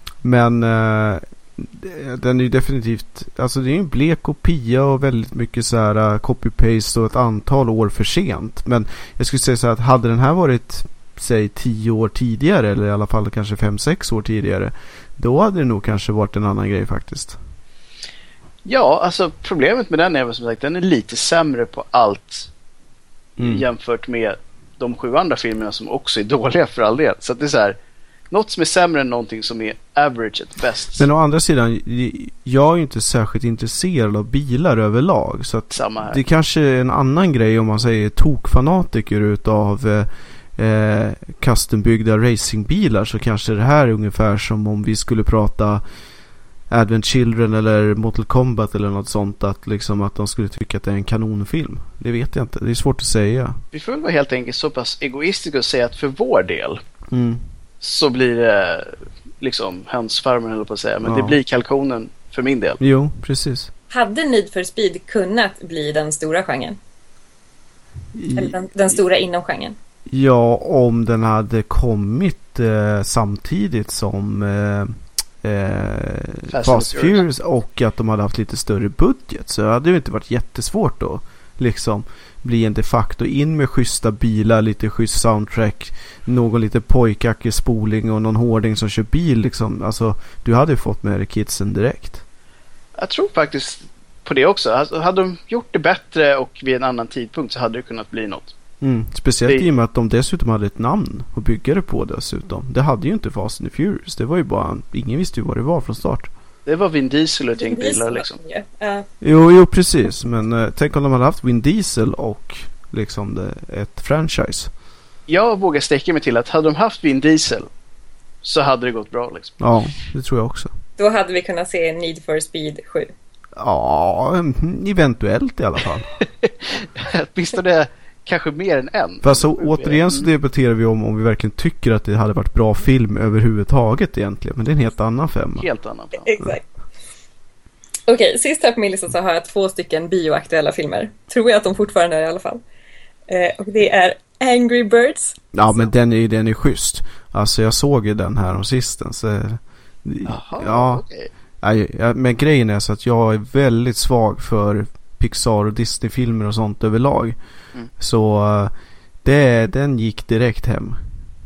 Men eh, den är ju definitivt, alltså det är ju en blek kopia och väldigt mycket så här eh, copy-paste och ett antal år för sent. Men jag skulle säga så här att hade den här varit, säg tio år tidigare eller i alla fall kanske fem, sex år tidigare. Då hade det nog kanske varit en annan grej faktiskt. Ja, alltså problemet med den är väl som sagt den är lite sämre på allt Mm. jämfört med de sju andra filmerna som också är dåliga för all del. Så att det är så här, något som är sämre än någonting som är average at best. Men å andra sidan, jag är ju inte särskilt intresserad av bilar överlag. Så att Samma här. Det kanske är en annan grej om man säger tokfanatiker utav eh, eh, custombyggda racingbilar så kanske det här är ungefär som om vi skulle prata Advent Children eller Mortal Kombat eller något sånt att liksom att de skulle tycka att det är en kanonfilm. Det vet jag inte. Det är svårt att säga. Vi får väl vara helt enkelt så pass egoistiska och säga att för vår del Mm. Så blir det liksom hönsfarmen höll på att säga. Men Ja. det blir kalkonen för min del. Jo, precis. Hade Need for speed kunnat bli den stora genren? Eller den, den stora inom genren? ja, om den hade kommit eh, samtidigt som eh, eh, Fast Fast Furious. Och att de hade haft lite större budget så hade det ju inte varit jättesvårt att liksom bli en de facto. In med schyssta bilar, lite schysst soundtrack, någon lite pojkaktig spoling och någon hårding som kör bil liksom. Alltså, du hade ju fått med dig kidsen direkt. Jag tror faktiskt på det också. Alltså, hade de gjort det bättre och vid en annan tidpunkt så hade det kunnat bli något. Mm. Speciellt Det- i och med att de dessutom hade ett namn att bygga det på dessutom. Det hade ju inte Fast and the Furious. Det var ju bara, ingen visste ju vad det var från start. Det var Vin Diesel och ett gäng bilar liksom. Ja. Jo, jo precis. Men eh, tänk om de hade haft Vin Diesel och liksom det, ett franchise. Jag vågar sträcka mig till att hade de haft Vin Diesel så hade det gått bra liksom. Ja, det tror jag också. Då hade vi kunnat se Need for Speed 7. Ja, mm, eventuellt i alla fall. Åtminstone kanske mer än en. Fast så, återigen så debatterar vi om om vi verkligen tycker att det hade varit bra film överhuvudtaget egentligen. Men det är en helt annan femma. Helt annan plan. Exakt. Okej, sist här på min lista så har jag två stycken bioaktuella filmer. Tror jag att de fortfarande är i alla fall. Eh, och det är Angry Birds. Ja, men den är ju den är schysst. Alltså jag såg ju den här om sisten. Så, Jaha, ja, ja, men grejen är så att jag är väldigt svag för Pixar och Disney-filmer och sånt överlag. Mm. Så eh, det, den gick direkt hem.